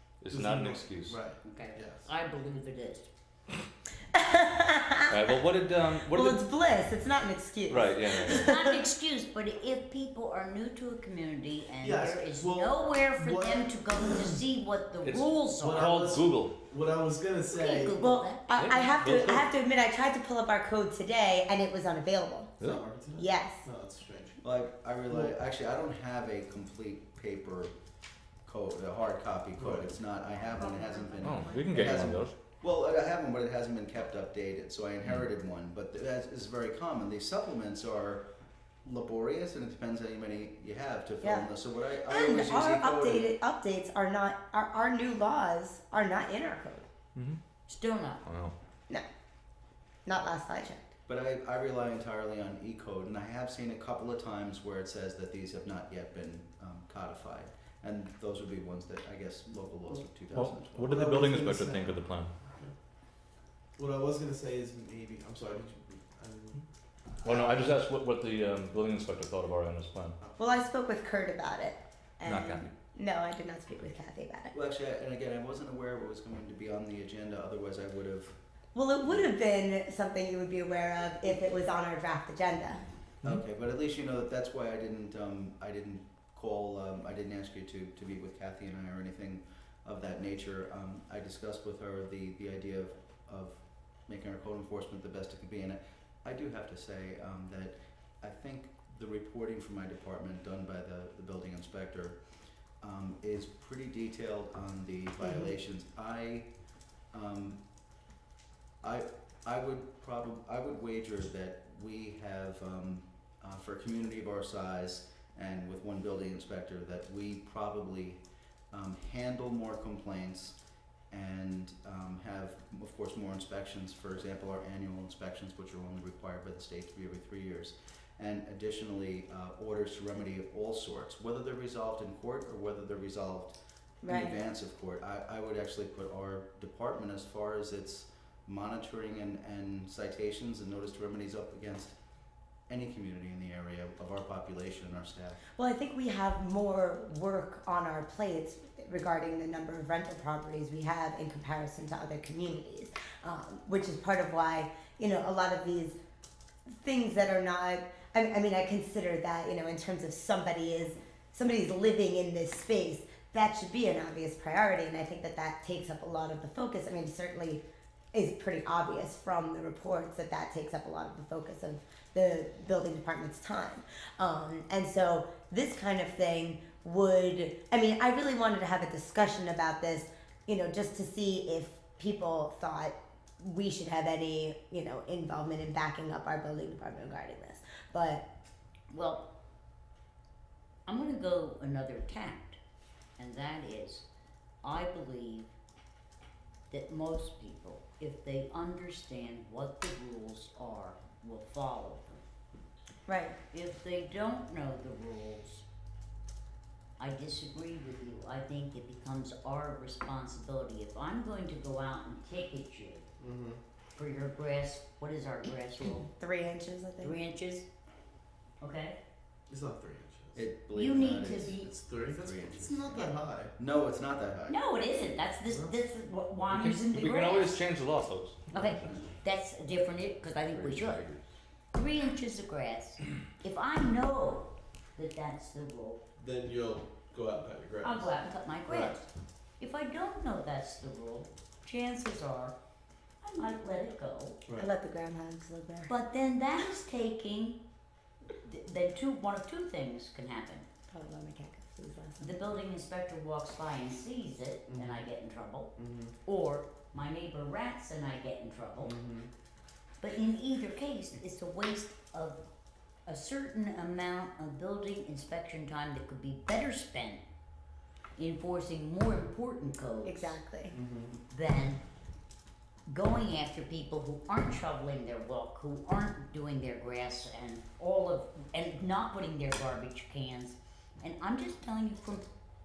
It's There's not an no- excuse. Right. Okay. Yes. I believe it is. All right. Well, what did um, what well, did it's bliss. It's not an excuse. the, right? Yeah. yeah, yeah. It's not an excuse, but if people are new to a community and Yes, there is well, nowhere for what- them to go to see what the It's- rules what are. I Called was- Google. What I was gonna say. Okay, Google. Well, I, I have Let's to. go. I have to admit, I tried to pull up our code today, and it was unavailable. It's not working today. Yes. No, it's strange. Like I really, actually, I don't have a complete paper code, a hard copy code. Right. It's not. I have one. It hasn't been. Oh, we can It get you one of hasn't- those. Well, I have one, but it hasn't been kept updated. So I inherited one, but that is very common. These supplements are laborious, and it depends how many you have to fill Yeah. in this. So what I, I And always use our eCode. updated updates are not. Our, our new laws are not in our code. Mm-hmm. Still not. Wow. No. Not last I checked. But I, I rely entirely on E-code, and I have seen a couple of times where it says that these have not yet been um, codified. And those would be ones that, I guess, local laws of 2012. Well, what did the Well, building it's- inspector think of the plan? What I was gonna say is maybe. I'm sorry. Did you? I didn't- Well, no, I just asked what, what the um, building inspector thought of Ariana's plan. Well, I spoke with Kurt about it. And Not Kathy. No, I did not speak with Kathy about it. Well, actually, I, and again, I wasn't aware of what was going to be on the agenda, otherwise I would have. Well, it would have been something you would be aware of if it was on our draft agenda. Okay, but at least you know that that's why I didn't, um, I didn't call, um, I didn't ask you to, to meet with Kathy and I or anything of that nature. Um, I discussed with her the, the idea of, of making our code enforcement the best it could be. And I, I do have to say um, that I think the reporting from my department done by the, the building inspector um, is pretty detailed on the violations. I, um, I, I would probably, I would wager that we have, um, uh, for a community of our size and with one building inspector, that we probably, um, handle more complaints and, um, have, of course, more inspections. For example, our annual inspections, which are only required by the state to be every three years. And additionally, uh, orders to remedy of all sorts, whether they're resolved in court or whether they're resolved in Right. advance of court. I, I would actually put our department as far as its monitoring and, and citations and notice to remedies up against any community in the area of our population and our staff. Well, I think we have more work on our plates regarding the number of rental properties we have in comparison to other communities, um, which is part of why, you know, a lot of these things that are not, I, I mean, I consider that, you know, in terms of somebody is, somebody's living in this space, that should be an obvious priority. And I think that that takes up a lot of the focus. I mean, certainly is pretty obvious from the reports that that takes up a lot of the focus of the building department's time. Um, and so this kind of thing would, I mean, I really wanted to have a discussion about this, you know, just to see if people thought we should have any, you know, involvement in backing up our building department regarding this. But Well, I'm going to go another tact, and that is I believe that most people, if they understand what the rules are, will follow them. right, If they don't know the rules, I disagree with you. I think it becomes our responsibility. If I'm going to go out and ticket you Mm-hmm. Mhm. for your grass, what is our grass rule? three inches, I think. Three inches? Okay? It's not three inches. It, believe You it or need not, to is- be It's three. That's, Three It's inches. not that high. No, it's not that high. No, it isn't. That's this. Well, This is what why I'm we using can, the we can grass. always change the law, folks. Okay, that's different because I think we should. Three inches of grass. If I know that that's the rule, Then you'll go out and cut your grass. I'll go out and cut my Right. grass. If I don't know that's the rule, chances are I might let it go. I let the groundhogs live there. But then that is taking. th- Then two, one of two things can happen. Probably my cactus last The night. building inspector walks by and sees it, and I get in trouble, Mm-hmm. Mhm. or my neighbor rats and I get in trouble. Mhm. Mm-hmm. But in either case, it's a waste of a certain amount of building inspection time that could be better spent enforcing more important codes Exactly. Mm-hmm. than going after people who aren't shoveling their walk, who aren't doing their grass and all of and not putting their garbage cans. And I'm just telling you from